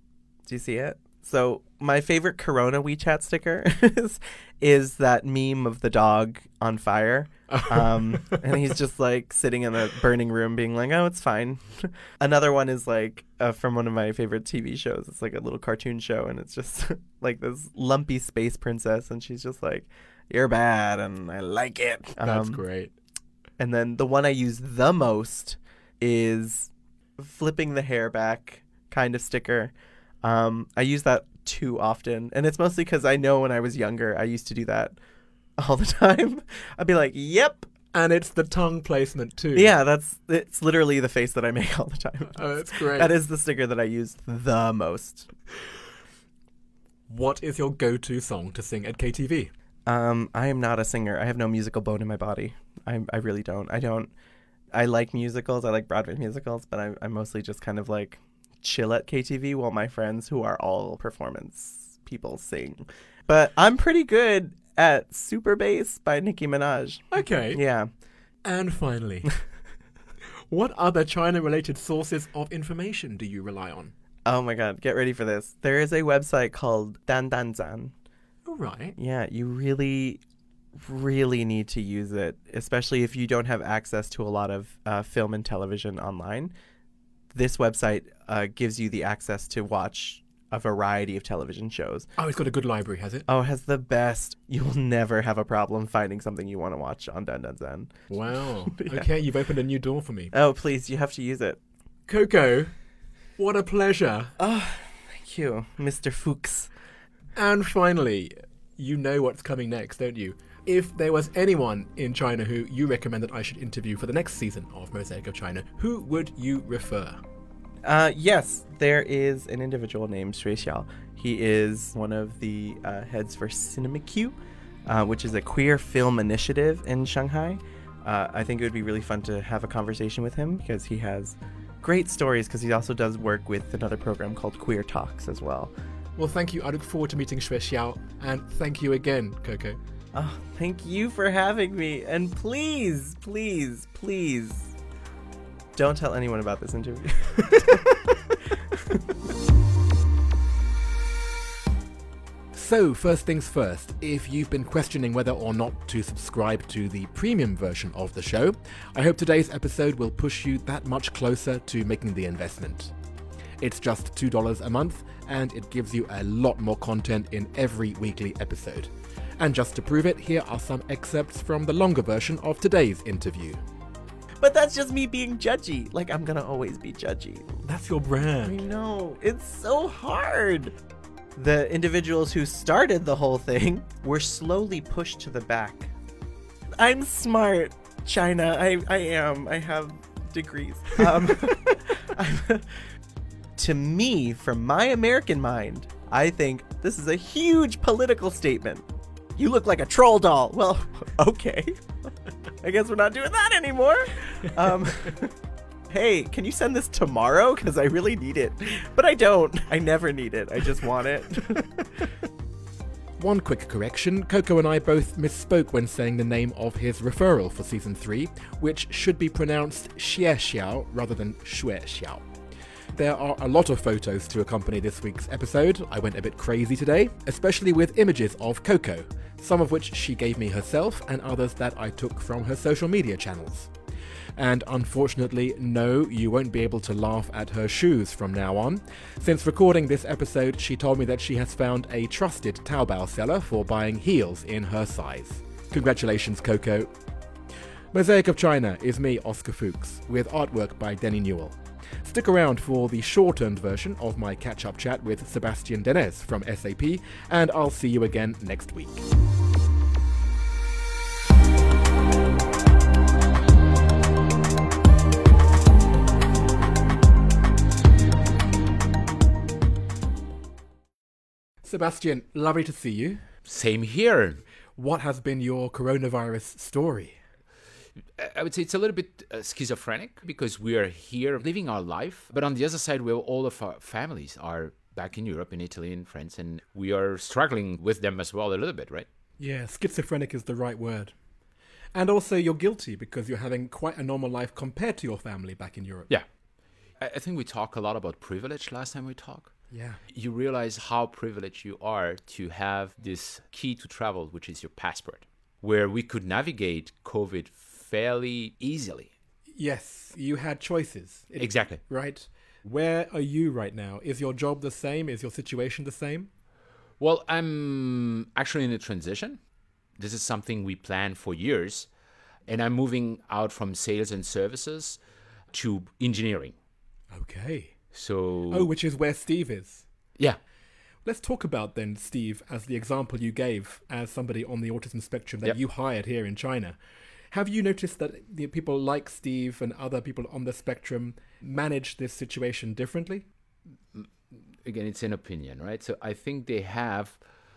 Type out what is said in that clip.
Do you see it? So my favorite Corona WeChat sticker is, is that meme of the dog on fire. Um, and he's just like sitting in the burning room, being like, "Oh, it's fine." Another one is like uh, from one of my favorite TV shows. It's like a little cartoon show, and it's just like this lumpy space princess, and she's just like, "You're bad, and I like it." That's Um, great. and then the one I use the most is flipping the hair back kind of sticker. Um, I use that too often, and it's mostly because I know when I was younger, I used to do that all the time. I'd be like, "Yep, And it's the tongue placement too. yeah, that's it's literally the face that I make all the time." Oh, that's great. That is the sticker that I use the most. What is your go-to song to sing at KTV? Um, I am not a singer. I have no musical bone in my body. I I really don't. I don't. I like musicals. I like Broadway musicals, but I, I'm mostly just kind of like chill at KTV while my friends, who are all performance people, sing. But I'm pretty good at Super Bass by Nicki Minaj. Okay. Yeah. And finally, what other China-related sources of information do you rely on? Oh my God, get ready for this. There is a website called Dan Dan Zan. All right. Yeah, you really, really need to use it, especially if you don't have access to a lot of uh, film and television online. This website uh, gives you the access to watch a variety of television shows. Oh, it's got a good library, has it? Oh, it has the best. You will never have a problem finding something you want to watch on Dan Dan Zan. Wow. Yeah. Okay, you've opened a new door for me. Oh, please, you have to use it. Coco, what a pleasure. Oh, thank you, Mr. Fuchs. And finally, you know what's coming next, don't you? If there was anyone in China who you recommend that I should interview for the next season of Mosaic of China, who would you refer? Uh, yes, there is an individual named Xue Xiao. He is one of the uh, heads for CinemaQ, uh, which is a queer film initiative in Shanghai. Uh, I think it would be really fun to have a conversation with him because he has great stories. Because he also does work with another program called Queer Talks as well. Well, thank you. I look forward to meeting Xue Xiao, and thank you again, Coco. Oh, thank you for having me, and please, please, please, don't tell anyone about this interview. So, first things first, if you've been questioning whether or not to subscribe to the premium version of the show, I hope today's episode will push you that much closer to making the investment. It's just $2 a month, and it gives you a lot more content in every weekly episode. And just to prove it, here are some excerpts from the longer version of today's interview. But that's just me being judgy. Like I'm gonna always be judgy. That's your brand. I brand. know. It's so hard. The individuals who started the whole thing were slowly pushed to the back. I'm smart, China. I, I am. I have degrees. Um, I'm- to me, from my American mind, I think this is a huge political statement. You look like a troll doll. Well, okay. I guess we're not doing that anymore. Um, hey, can you send this tomorrow? Because I really need it. But I don't. I never need it. I just want it. One quick correction Coco and I both misspoke when saying the name of his referral for season 3, which should be pronounced Xie Xiao rather than Xue Xiao. There are a lot of photos to accompany this week's episode. I went a bit crazy today, especially with images of Coco, some of which she gave me herself and others that I took from her social media channels. And unfortunately, no, you won't be able to laugh at her shoes from now on. Since recording this episode, she told me that she has found a trusted Taobao seller for buying heels in her size. Congratulations, Coco. Mosaic of China is me, Oscar Fuchs, with artwork by Denny Newell. Stick around for the shortened version of my catch up chat with Sebastian Denez from SAP, and I'll see you again next week. Sebastian, lovely to see you. Same here. What has been your coronavirus story? I would say it's a little bit uh, schizophrenic because we are here living our life, but on the other side, where all of our families are back in Europe, in Italy, in France, and we are struggling with them as well a little bit, right? Yeah, schizophrenic is the right word. And also, you're guilty because you're having quite a normal life compared to your family back in Europe. Yeah. I, I think we talked a lot about privilege last time we talked. Yeah. You realize how privileged you are to have this key to travel, which is your passport, where we could navigate COVID fairly easily. Yes, you had choices. It- Exactly. Right? Where are you right now? Is your job the same? Is your situation the same? Well, I'm actually in a transition. This is something we planned for years, and I'm moving out from sales and services to engineering. Okay. So, Oh, which is where Steve is. yeah, Let's talk about then Steve as the example you gave as somebody on the autism spectrum that Yep. you hired here in China. Have you noticed that the people like Steve and other people on the spectrum manage this situation differently? again, it's an opinion, right? So I think they have